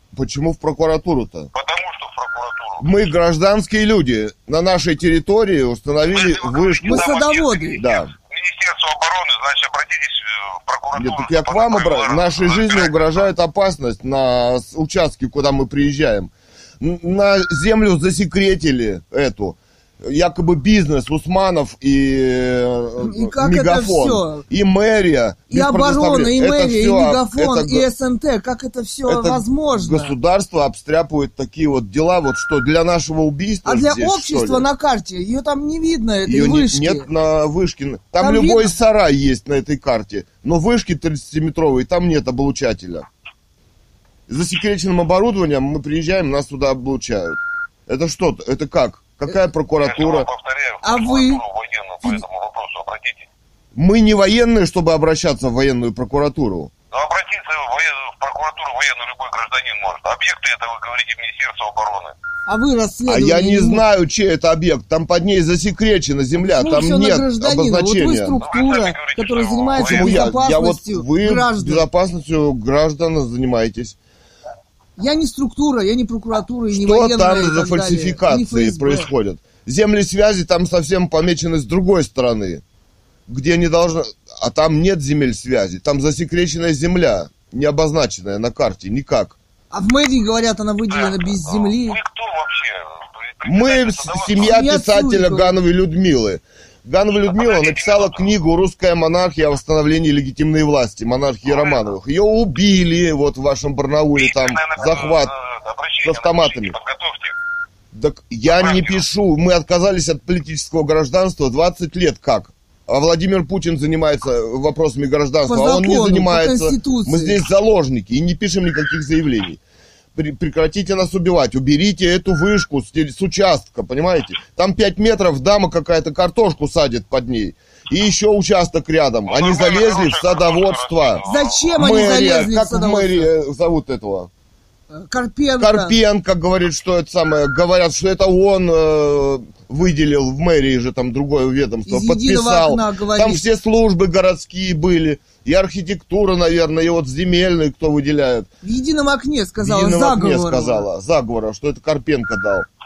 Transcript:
Почему в прокуратуру-то? Потому что. Мы гражданские люди. На нашей территории установили вышку. Мы садоводы. Да. Министерство обороны, значит, обратитесь э, в прокуратуру. Нет, так я к вам обращаюсь. Нашей жизни угрожает опасность на участке, куда мы приезжаем. На землю засекретили эту. Якобы бизнес Усманов и, э, И как это Мегафон. всё? И мэрия. И оборона, и. Это мэрия, и всё- мегафон, это и СНТ. Как это все это возможно? Государство обстряпывает такие вот дела, вот что для нашего убийства А для здесь, общества на карте ее там не видно, этой Ее не- вышки. нет на вышке. Там, Там любой видно? сарай есть на этой карте. Но вышки 30-метровой там нет облучателя. Засекреченным оборудованием мы приезжаем, нас туда облучают. Это что? Это как? Какая Я прокуратура? вам повторяю, в А вы? прокуратуру военную по этому вопросу обратитесь. Мы не военные, чтобы обращаться в военную прокуратуру. Но обратиться в, воен- в прокуратуру военную любой гражданин может. Объекты это вы говорите Министерство обороны. А вы А расследовали. я не знаю, чей это объект. Там под ней засекречена земля, Ну, там нет гражданина. Вот вы обозначения. структура, Ну, вы сами говорите, которая занимается Почему я? Я вот безопасностью вы граждан. безопасностью граждан занимаетесь. Я не структура, я не прокуратура, и не Что военная. там и за далее, фальсификации происходят? Земли связи там совсем помечены с другой стороны, где не должно... А там нет земель связи, там засекреченная земля, не обозначенная на карте, никак. А в мэрии, говорят, она выделена без земли. Вы кто вообще? Мы семья Семья писателя. Гановой Людмилы. Ганова Людмила Подождите написала книгу «Русская монархия о восстановлении легитимной власти», монархии Романовых. Ее убили вот в вашем Барнауле, там захват. с автоматами. Так я не пишу. Мы отказались от политического гражданства 20 лет как. А Владимир Путин занимается вопросами гражданства, По а он не закону, занимается. Мы здесь заложники и не пишем никаких заявлений. Пре- Прекратите нас убивать, уберите эту вышку с, с участка, понимаете? Там 5 метров, дама какая-то картошку садит под ней. И еще участок рядом. Они залезли в садоводство. Зачем они Мэрия, залезли в как садоводство? мэрия зовут этого? Карпенко. Карпенко говорит, что это самое, говорят, что это он э, выделил в мэрии же там другое ведомство, Из подписал. окна говорит. Там все службы городские были, и архитектура, наверное, и вот земельные, кто выделяет. В едином окне В сказала едином окне заговор. сказала, заговора, что это Карпенко дал.